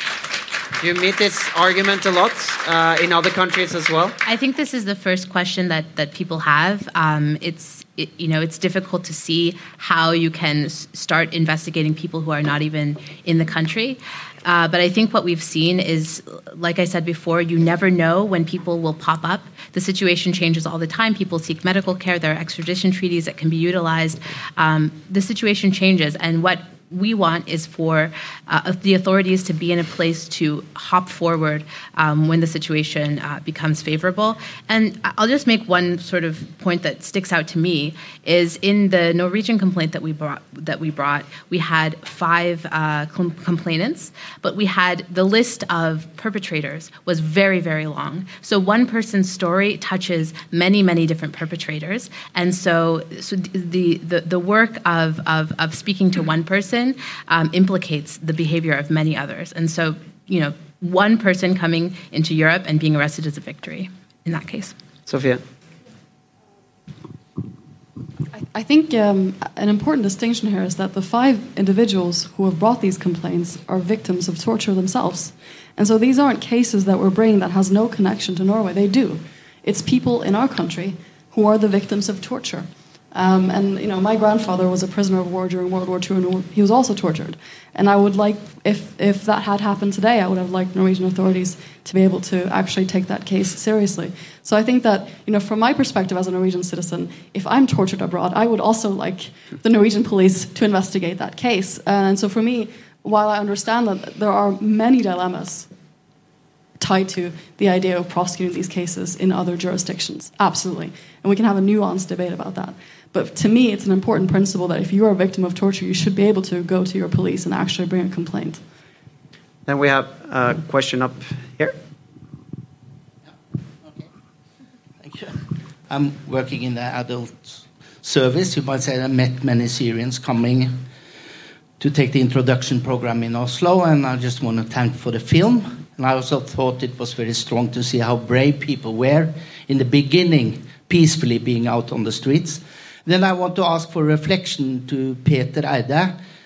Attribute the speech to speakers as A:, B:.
A: Do you meet this argument a lot uh, in other countries as well?
B: I think this is the first question that, that people have. Um, it's it, you know it's difficult to see how you can s- start investigating people who are not even in the country. Uh, but I think what we've seen is, like I said before, you never know when people will pop up. The situation changes all the time. People seek medical care. There are extradition treaties that can be utilized. Um, the situation changes, and what we want is for uh, the authorities to be in a place to hop forward um, when the situation uh, becomes favorable. And I'll just make one sort of point that sticks out to me is in the Norwegian complaint that we brought that we brought, we had five uh, com- complainants, but we had the list of perpetrators was very very long. So one person's story touches many many different perpetrators, and so so the the, the work of, of of speaking to one person um, implicates the behavior of many others. And so, you know, one person coming into Europe and being arrested is a victory in that case.
A: Sophia.
C: I think um, an important distinction here is that the five individuals who have brought these complaints are victims of torture themselves. And so these aren't cases that we're bringing that has no connection to Norway. They do. It's people in our country who are the victims of torture. Um, and you know, my grandfather was a prisoner of war during World War II, and he was also tortured. And I would like, if if that had happened today, I would have liked Norwegian authorities to be able to actually take that case seriously. So I think that you know, from my perspective as a Norwegian citizen, if I'm tortured abroad, I would also like the Norwegian police to investigate that case. And so for me, while I understand that there are many dilemmas tied to the idea of prosecuting these cases in other jurisdictions. Absolutely. And we can have a nuanced debate about that. But to me, it's an important principle that if you are a victim of torture, you should be able to go to your police and actually bring a complaint.
A: Then we have a question up here. Okay.
D: Thank you. I'm working in the adult service. You might say I met many Syrians coming to take the introduction program in Oslo, and I just want to thank for the film. And I also thought it was very strong to see how brave people were in the beginning, peacefully being out on the streets. Then I want to ask for reflection to Petter Eide